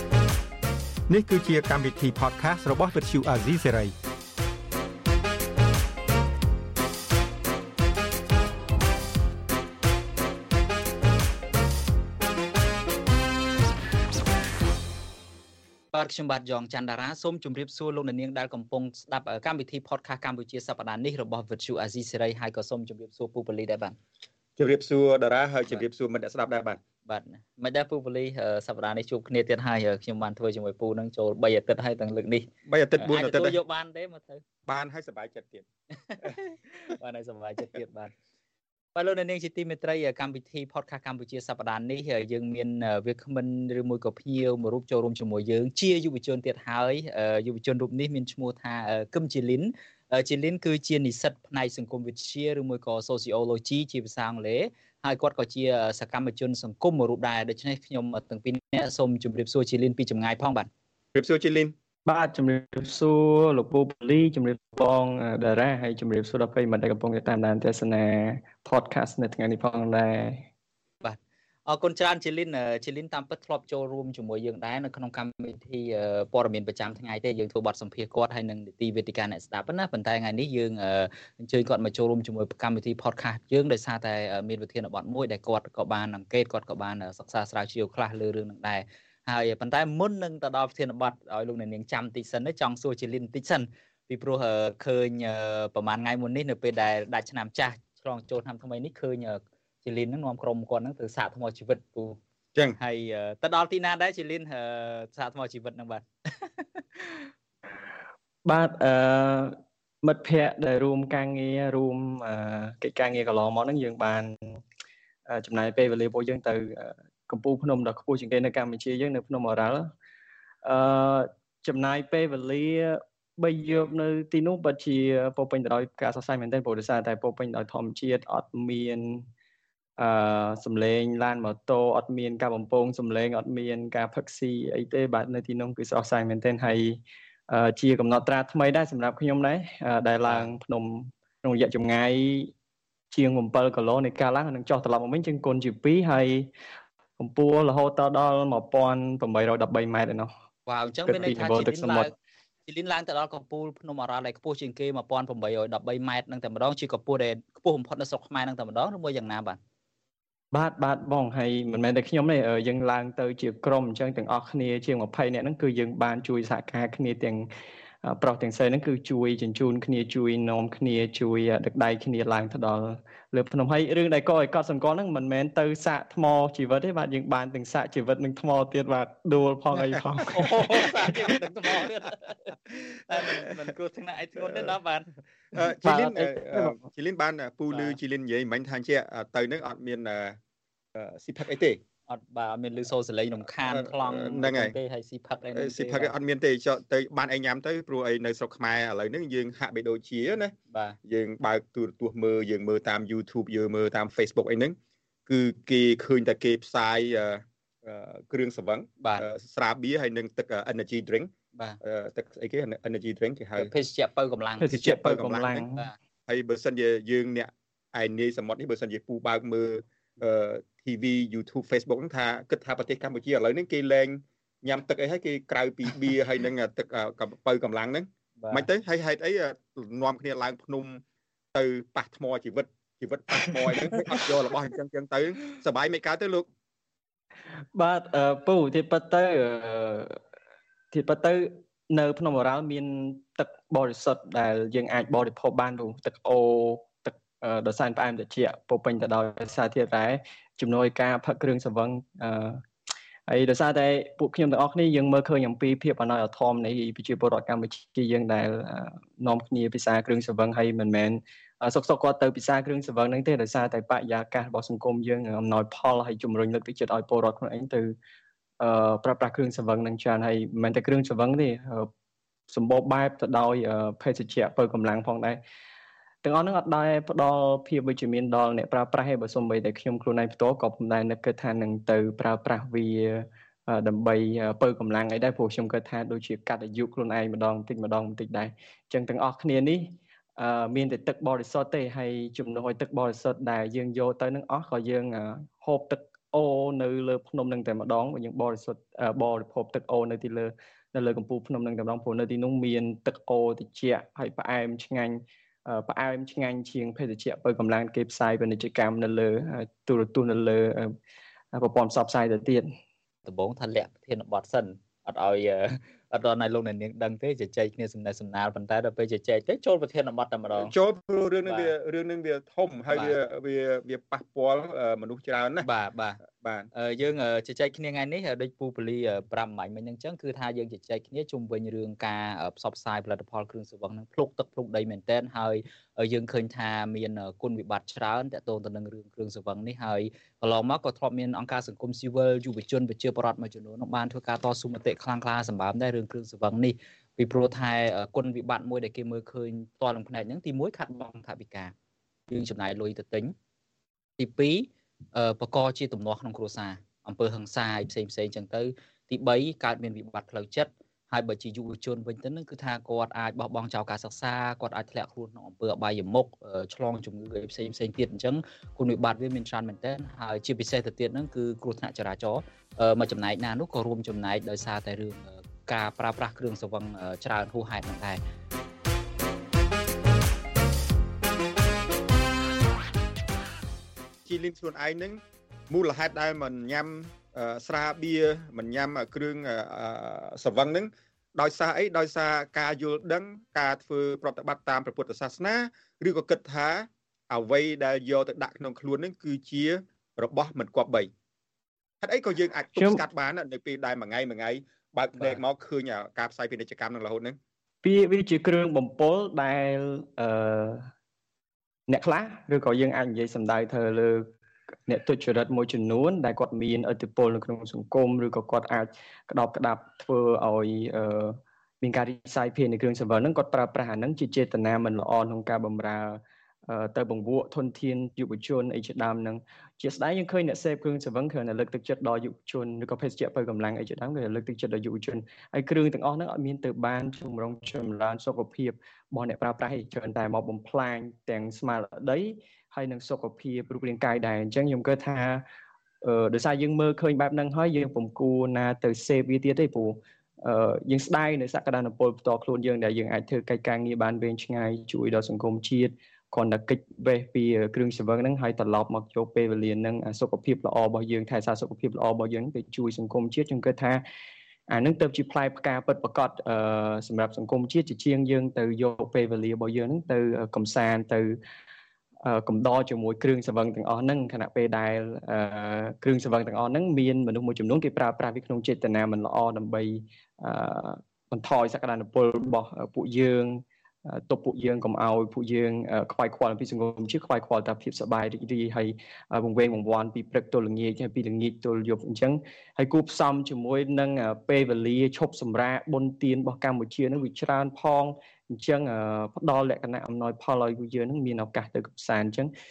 នេះគឺជាកម្មវិធី podcast របស់ Vuthu Azizi Serai បាទខ្ញុំបាទយ៉ងច័ន្ទតារាសូមជម្រាបសួរលោកអ្នកនាងដែលកំពុងស្ដាប់កម្មវិធី podcast កម្ពុជាសប្តាហ៍នេះរបស់ Vuthu Azizi Serai ហើយក៏សូមជម្រាបសួរពូពលីដែរបាទ ជម្រាបសួរតារាហើយជម្រាបសួរមិត្តអ្នកស្ដាប់ដែរបាទបាទមិនដែរពូពលីសប្តាហ៍នេះជួបគ្នាទៀតហើយខ្ញុំបានធ្វើជាមួយពូនឹងចូល3អាទិត្យហើយទាំងលើកនេះ3អាទិត្យ4អាទិត្យយកបានទេមកទៅបានហើយសប្បាយចិត្តទៀតបានហើយសប្បាយចិត្តទៀតបាទបាទលោកនាងជាទីមេត្រីកម្មវិធី podcast កម្ពុជាសប្តាហ៍នេះយើងមានវាគ្មិនឬមួយក៏ភ្ញៀវមួយរូបចូលរួមជាមួយយើង ជាយុវជនទៀតហើយយុវជនរូបនេះមានឈ្មោះថាគឹមជីលីន ជីលីនគឺជានិស្សិតផ្នែកសង្គមវិទ្យាឬមួយក៏ sociology ជាភាសាអង់គ្លេសហើយគាត់ក៏ជាសកម្មជនសង្គមមួយរូបដែរដូច្នេះខ្ញុំទាំងពីរនាក់សូមជម្រាបសួរជីលីនពីចម្ងាយផងបាទជម្រាបសួរជីលីនបាទជំរាបសួរលោកពូបលីជំរាបបងតារាហើយជំរាបសួរដល់ប្រិយមិត្តដែលកំពុងតាមដានទស្សនា podcast នៅថ្ងៃនេះផងដែរបាទ អរគុណច្រើនជីលីនជីលីនតាមពិតធ្លាប់ចូលរួមជាមួយយើងដែរនៅក្នុងកម្មវិធីព័ត៌មានប្រចាំថ្ងៃទេយើងធ្វើបទសម្ភាសន៍គាត់ហើយនឹងនីតិវេទិកាអ្នកស្ដាប់ណាប៉ុន្តែថ្ងៃនេះយើងអញ្ជើញគាត់មកចូលរួមជាមួយកម្មវិធី podcast យើងដោយសារតែមានវិធានបទមួយដែលគាត់ក៏បានអង្កេតគាត់ក៏បានសិក្សាស្រាវជ្រាវខ្លះលើរឿងនឹងដែរហើយប៉ុន្តែមុននឹងទៅដល់ប្រធានបទឲ្យលោកអ្នកនាងចាំតិចសិនចង់សួរជាលិនតិចសិនពីព្រោះឃើញប្រហែលថ្ងៃមុននេះនៅពេលដែលដាច់ឆ្នាំចាស់ឆ្លងចូលឆ្នាំថ្មីនេះឃើញ ជាលិនហ្នឹងនាំក្រុមគាត់ហ្នឹងទៅសាកថ្មជីវិតពូចឹងហើយទៅដល់ទីណាដែរជាលិនសាកថ្មជីវិតហ្នឹងបាទបាទអឺមិត្តភ័ក្តិដែលរួមការងាររួមកិច្ចការងារកន្លងមកហ្នឹងយើងបានចំណាយពេលវេលាពួកយើងទៅកំពូលភ្នំដ៏ខ្ពស់ជាងគេនៅកម្ពុជាយើងនៅភ្នំអរ៉ាល់អឺចំណាយពេលវេលាបីយកនៅទីនោះពិតជាពោពេញទៅដោយការសរសៃមែនទែនព្រោះដោយសារតែពោពេញដោយធម្មជាតិអត់មាន អឺសំឡេងឡានម៉ូតូអត់មាន ការបំពងសំឡេងអត់មាន ការផឹកស៊ីអីទេបាទនៅទីនោះគឺស្រស់ស្រាយមែនទែនហើយជាកំណត់ត្រាថ្មីដែរសម្រាប់ខ្ញុំដែរដែលឡើងភ្នំក្នុងរយៈចម្ងាយជាង7គីឡូនៃការឡើងនឹងចុះត្រឡប់មកវិញជាងគុណជា2ហើយកម្ពស់រហូតដល់1813ម៉ែត្រឯនោះវ៉ាវអញ្ចឹងមានន័យថាជីលីនឡើងជីលីនឡើងទៅដល់កម្ពស់ភ្នំអរ៉ាល់ដែលខ្ពស់ជាងគេ1813ម៉ែត្រនឹងតែម្ដងជាកម្ពស់ដែលខ្ពស់បំផុតនៅស្រុកខ្មែរនឹងតែម្ដងឬមួយយ៉ាងណាបាទ បាទបាទបងហើយមិនមែនតែខ្ញុំទេយើងឡើងទៅជាក្រុមអញ្ចឹងទាំងអស់គ្នាជាង20នាក់ហ្នឹងគឺយើងបានជួយសហការគ្នាទាំង ប្រុសទាំងស្រីហ្នឹងគឺជួយជញ្ជូនគ្នាជួយនាំគ្នាជួយដឹកដៃគ្នាឡើងទៅដល់លើភ្នំហើយរឿងដែលក៏ឲ្យកត់សម្គាល់ហ្នឹងមិនមែនទៅសាកថ្មជីវិតទេបាទយើងបានទាំងសាកជីវិតនិងថ្មទៀតបាទដួលផងអីផងអូសាកជីវិតនិងថ្មទៀតតែមិនគ្រោះថ្នាក់អីធ្ងន់ទេណាបាទជីលីនជីលីនបានពូលឺជីលីននិយាយមិញថាជាទៅនឹងអត់មានស៊ីផឹកអីទេ អត់បាទមានលឺសូរសលេងរំខានខ្លងហ្នឹងហើយទេហើយស៊ីផឹកអីហ្នឹងស៊ីផឹកអត់មានទេចុះទៅបានអីញ៉ាំទៅព្រោះអីនៅស្រុកខ្មែរឥឡូវហ្នឹងយើងហាក់បីដូចជាណាបាទយើងបើកទូរទស្សន៍មើលយើងមើលតាម YouTube យើងមើលតាម Facebook អីហ្នឹងគឺគេឃើញតែគេផ្សាយគ្រឿងសង្វឹងស្រាបៀរហើយនិងទឹក energy drink បាទទឹកអីគេ energy drink គេហៅភេសជ្ជៈបើកម្លាំងភេសជ្ជៈបើកម្លាំងបាទហើយបើសិនជាយើងអ្នកឯនាយសមុទ្រនេះបើសិនជាពូបើកមើល TV YouTube Facebook ហ្នឹងថាគិតថាប្រទេសកម្ពុជាឥឡូវហ្នឹងគេលែងញ៉ាំទឹកអីហើយគេក្រៅពីបៀហើយនឹងទឹកកំពៅកម្លាំងហ្នឹងមិនទៅហើយហេតុអីនាំគ្នាឡើងភ្នំទៅប៉ះថ្មជីវិតជីវិតប៉ះថ្មអីហ្នឹងអត់យករបស់អញ្ចឹងអញ្ចឹងទៅសបាយមិនកើតទៅលោកបាទពូទីប៉ាទៅទីប៉ាទៅនៅភ្នំអរ៉ាល់មានទឹកបរិសុទ្ធដែលយើងអាចបរិភោគបានពូទឹកអូ ទឹកដ៏សែនផ្អែមត្រជាក់ពោពេញទៅដោយសារធាតុរ៉ែជំនួយការផឹកគ្រឿងសង្វឹងអឺហើយដោយសារតែពួកខ្ញុំទាំងអស់គ្នាយើងមើលឃើញអំពីភាពអណោយអធមនៃប្រជាពលរដ្ឋកម្ពុជាយើងដែលនាំគ្នាពិសាគ្រឿងសង្វឹងហើយមិនមែនសុកសុកគាត់ទៅពិសាគ្រឿងសង្វឹងហ្នឹងទេដោយសារតែបរិយាកាសរបស់សង្គមយើងអំណោយផលហើយជំរុញលើកទឹកចិត្តឲ្យពលរដ្ឋខ្លួនឯងទៅអឺប្រើប្រាស់គ្រឿងសង្វឹងនឹងច្រើនហើយមិនមែនតែគ្រឿងសង្វឹងទេសម្បូរបែបទៅដោយភេសជ្ជៈបើកម្លាំងផងដែរ ទាំងអស់ហ្នឹងអត់ដែរផ្ដល់ភាពវិជ្ជមានដល់អ្នកប្រើប្រាស់ទេបើសូម្បីតែខ្ញុំខ្លួនឯងផ្ទាល់ក៏មិនដែរនឹកគិតថានឹងទៅប្រើប្រាស់វាដើម្បីបើកម្លាំងអីដែរព្រោះខ្ញុំគិតថាដូចជាកាត់អាយុខ្លួនឯងម្ដងបន្តិចម្ដងបន្តិចដែរអញ្ចឹងទាំងអស់គ្នានេះអឺមានតែទឹកបរិសុទ្ធទេហើយជំនួសឲ្យទឹកបរិសុទ្ធដែលយើងយកទៅនឹងអស់ក៏យើងហូបទឹកអូនៅលើភ្នំនឹងតែម្ដងយើងបរិសុទ្ធបរិភោគទឹកអូនៅទីលើនៅលើកំពូលភ្នំនឹងតែម្ដងព្រោះនៅទីនោះមានទឹកអូត្រជាក់ហើយផ្អែមឆ្ងាញ់ ផ្អែមឆ្ងាញ់ជាងភេសជ្ជៈបើកម្លាំងគេផ្សាយពាណិជ្ជកម្មនៅលើទូរទស្សន៍នៅលើប្រព័ន្ធផ្សព្វផ្សាយទៅទៀតដំបូងថាលាក់ប្រធានបទសិនអត់ឲ្យអត់ដល់ណៃលោកអ្នកនាងដឹងទេជជែកគ្នាសំណេះសំណាលប៉ុន្តែដល់ពេលជជែកទៅចូលប្រធានបទតែម្ដងចូលព្រោះរឿងនឹងវារឿងនឹងវាធំហើយវាវាវាប៉ះពាល់មនុស្សច្រើនណាបាទបាទបាទយើងជជែកគ្នាថ្ងៃនេះដូចពូពូលី5ម៉ាញ់មិញហ្នឹងចឹងគឺថាយើងជជែកគ្នាជុំវិញរឿងការផ្សព្វផ្សាយផលិតផលគ្រឿងសង្វឹងហ្នឹងភ្លុកទឹកភ្លុកដីមែនតែនហើយយើងឃើញថាមានគុណវិបត្តិច្រើនតកតងទៅនឹងរឿងគ្រឿងសង្វឹងនេះហើយកន្លងមកក៏ធ្លាប់មានអង្គការសង្គមស៊ីវិលយុវជនប្រជាពលរដ្ឋមួយចំនួននោះបានធ្វើការតស៊ូមតិខ្លាំងក្លាសម្បើមដែររឿងគ្រឿងសង្វឹងនេះពីព្រោះថាគុណវិបត្តិមួយដែលគេមើលឃើញផ្ទាល់នឹងផ្នែកហ្នឹងទី1ខាត់បងថាវិការយើងចំណាយលុយទៅទិញទី2 បកជាទំនាស់ក្នុងគ្រួសារអំពើហិង្សាផ្សេងផ្សេងចឹងទៅទី3កើតមានវិបត្តិផ្លូវចិត្តហើយបើជាយុវជនវិញទៅនឹងគឺថាគាត់អាចបោះបង់ចោលការសិក្សាគាត់អាចធ្លាក់ខ្លួនក្នុងអំពើអបាយមុខឆ្លងជំងឺផ្សេងផ្សេងទៀតអញ្ចឹងគុណវិបត្តិវាមានច្រើនមែនទែនហើយជាពិសេសទៅទៀតហ្នឹងគឺគ្រោះថ្នាក់ចរាចរណ៍មួយចំណែកណានោះក៏រួមចំណែកដោយសារតែរឿងការប្រើប្រាស់គ្រឿងសង្វឹងច្រើនហួសហេតុហ្នឹងដែរ ជីលីនខ្លួនឯងហ្នឹងមូលហេតុដែលមិនញ៉ាំស្រាបៀរមិនញ៉ាំគ្រឿងសង្វឹងហ្នឹងដោយសារអីដោយសារការយល់ដឹង ការធ្វើប្រតិបត្តិតាមព្រះពុទ្ធសាសនាឬក៏គិតថាអ្វីដែលយកទៅដាក់ក្នុងខ្លួនហ្នឹងគឺជារបស់មិនគប្បីហេតុអីក៏យើងអាចទប់ស្កាត់បាននៅពេលដែលមួយថ្ងៃមួយថ្ងៃបើកភ្នែកមកឃើញការផ្សាយពាណិជ្ជកម្មនឹងរហូតហ្នឹងវាវាជាគ្រឿងបំពុលដែលអឺ អ្នកខ្លះឬក៏យើងអាចនិយាយសំដៅទៅលើអ្នកទុច្ចរិតមួយចំនួន ដែលគាត់មានឥទ្ធិពលនៅក្នុងសង្គមឬក៏គាត់អាចក្តោបក្តាប់ធ្វើឲ្យអឺមានការរិះសាយភាននៃគ្រឿងសង្វឹងហ្នឹងគាត់ប្រើប្រាស់អាហ្នឹងជាចេតនាមិនល្អក្នុងការបម្រើ ទៅបង្វក់ធនធានយុវជនអីជាដើមហ្នឹងជាស្ដែងយើងឃើញអ្នកសេពគ្រឿងសង្វឹងគ្រាន់តែលើកទឹកចិត្តដល់យុវជនឬក៏ភេសជ្ជៈបើកម្លាំងអីជាដើមគឺលើកទឹកចិត្តដល់យុវជនហើយគ្រឿងទាំងអស់ហ្នឹងអត់មានទៅបានជំរុងចម្រើនសុខភាពរបស់អ្នកប្រើប្រាស់ឯច្រើនតែមកបំផ្លាញទាំងស្មារតីហើយនឹងសុខភាពរូបរាងកាយដែរអញ្ចឹងខ្ញុំគិតថាអឺដោយសារយើងមើលឃើញបែបហ្នឹងហើយយើងពុំគួរណាទៅសេពវាទៀតទេព្រោះអឺយើងស្ដាយនៅសក្តានុពលផ្ទាល់ខ្លួនយើងដែលយើងអាចធ្វើកិច្ចការងារបានវែងឆ្ងាយជួយដល់សង្គមជាតិ គ្រាន់តែកិច្ចវេះពីគ្រឿងសង្វឹងហ្នឹងហើយត្រឡប់មកយកពេលវេលាហ្នឹងសុខភាពល្អរបស់យើងថែសារសុខភាពល្អរបស់យើងទៅជួយសង្គមជាតិខ្ញុំគិតថាអានឹងទៅជាផ្លែផ្កាពិតប្រកបអឺសម្រាប់សង្គមជាតិជាជាងយើងទៅយកពេលវេលារបស់យើងហ្នឹងទៅកំសាន្តទៅកំដរជាមួយគ្រឿងសង្វឹងទាំងអស់ហ្នឹងខណៈពេលដែលគ្រឿងសង្វឹងទាំងអស់ហ្នឹងមានមនុស្សមួយចំនួនគេប្រើប្រាស់វាក្នុងចេតនាមិនល្អដើម្បីបន្ថយសក្តានុពលរបស់ពួកយើង ទប់ពួកយើងកុំឲ្យពួកយើងខ្វាយខ្វល់ពីសង្គមជាតិខ្វាយខ្វល់តែភាពសប្បាយរីករាយហើយវង្វេងវង្វាន់ពីព្រឹកទល់ល្ងាចហើយពីល្ងាចទល់យប់អញ្ចឹងហើយគូផ្សំជាមួយនឹងពេលវេលាឈប់សម្រាកបុណ្យទានរបស់កម្ពុជានឹងវាច្រើនផងអញ្ចឹងផ្ដល់លក្ខណៈអំណោយផលឲ្យយើងនឹងមានឱកាសទៅកំសាន្តអញ្ចឹង